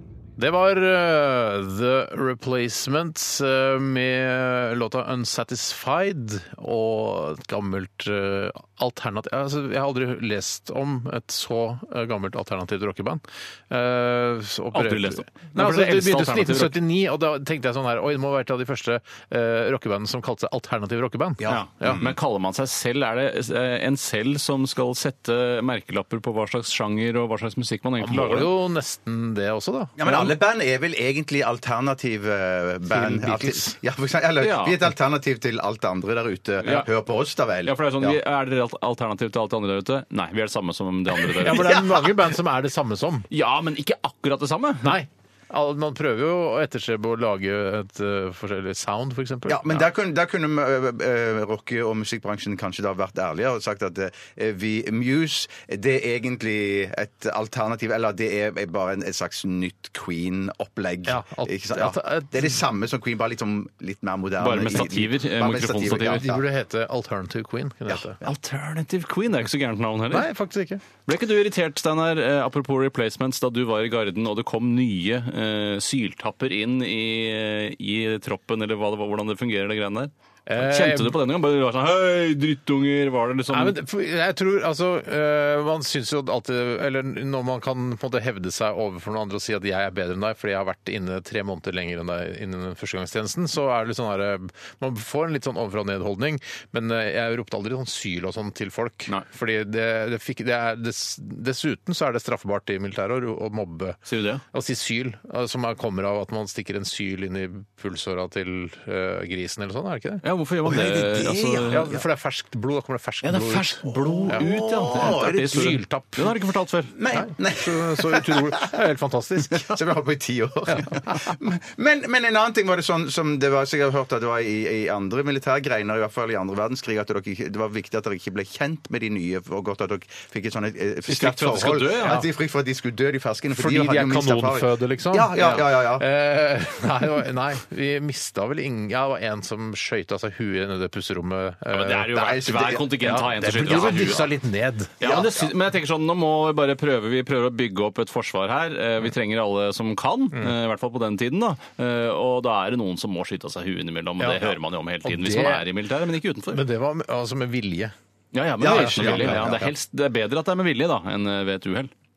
Det var eh, The Replacements eh, med låta 'Unsatisfied' og et gammelt uh, alternativ altså, Jeg har aldri lest om et så eh, gammelt alternativt rockeband. Eh, så opererte- lest om. Nei, Det altså, er det det begynte eldste i alternative rock. 1979, og da tenkte jeg sånn her Oi, det må ha vært et av de første uh, rockebandene som kalte seg alternative rockeband. Ja. Mm. Men kaller man seg selv Er det eh, en selv som skal sette merkelapper på hva slags sjanger og hva slags musikk man Man egentlig må lager? jo nesten det også, da. Ja, men alle band er vel egentlig alternative eh, band. Beatles. Ja, for eksempel, eller, Ja. Vi er et alternativ til alt det andre der ute. Ja. Hør på oss, da vel. Ja, for det Er sånn, Ja. vi- er dere alt- alternativ til alt det andre der ute? Nei, vi er det samme som de andre Ja, der for ute. det er mange band som er det samme som. Ja, men ikke akkurat det samme. Nei. Al- Man prøver jo å etterstrebe å lage et eh, forskjellig sound, f.eks. eksempel. Ja, men der kunne, der kunne eh, eh, rocke- og musikkbransjen kanskje da vært ærligere og sagt at eh, vi, Muse det er egentlig et alternativ, eller det er bare en, et slags nytt Queen-opplegg. Ja, alt- Ikke sant? ja. alt- Det er det samme som Queen, bare litt, sånn- litt mer moderne. Bare med i- stativer, eh, Bare med stativer, mikrofonstativer. De burde hete Alternative Queen. kunne det hete. Alternative Queen er ikke så gærent navn heller. Nei, faktisk ikke. Ble ikke du irritert, Steinar, eh, apropos replacements, da du var i Garden og det kom nye eh, syltapper inn i, eh, i troppen, eller hva det var, hvordan det fungerer, det greiene der? Eh, Kjente du på denne gangen? Bare du var sånn Hei, drittunger! Var det liksom Nei, men det- for jeg tror, altså, øh, Man syns jo alltid Eller når man kan på en måte hevde seg overfor noen andre og si at jeg er bedre enn deg fordi jeg har vært inne tre måneder lenger enn deg innen førstegangstjenesten, så er det litt sånn her øh, Man får en litt sånn ovenfra og ned-holdning, men øh, jeg ropte aldri sånn syl og sånn til folk. Nei. Fordi det, det fikk, det er, dess, Dessuten så er det straffbart i militæret å, å mobbe. Sier du det? Å si syl, øh, som er, kommer av at man stikker en syl inn i pulsåra til øh, grisen eller sånn, er det ikke det? Ja, hvorfor gjør man det? Altså, Ja, for det er ferskt blod. Da kommer det ferskt ja, det er blod ferskt blod Ja. ut, ja. Det er er det artig historie. syltapp? Den har du ikke fortalt før. Nei, nei. Så, så utrolig. Det er helt fantastisk. Som jeg har holdt på i ti år. Men, men en annen ting var det sånn som det var, så jeg har hørt at det var i, i andre militærgreiner, i hvert fall i andre verdenskrig, at dere, ikke- det var viktig at dere ikke ble kjent med de nye, og godt at dere fikk et sånn et, et frykt for at de skulle dø, ja. At de frykt for at de skulle dø, de ferskene. for Fordi hadde de er jo mistet erfaring. kanonføde, liksom? Ja, ja, ja. ja, ja. Eh, nei, det var- nei, vi mista vel ingen Ja, det var en som skøyta seg huet ned i det pusterommet. Ja, men det er jo Nei, hvert, så det- hver kontingent har en som skyter ja, av men huet. dyssa litt ned. Ja, men, det, sy- men jeg tenker sånn, nå må vi bare prøve. Vi prøver å bygge opp et forsvar her. Eh, Vi trenger alle som kan, eh, i hvert fall på den tiden. da. Eh, Og da er det noen som må skyte av seg huet innimellom. og Ja, Det ja. hører man jo om hele Og tiden hvis det- man er i militæret, men ikke utenfor. Men det var altså med vilje. ja, ja, men Ja, det, ja, er så ja, villig. ja, ja, ja, det, er ja. helst, det er bedre at det er med vilje da, enn eh, ved et uhell.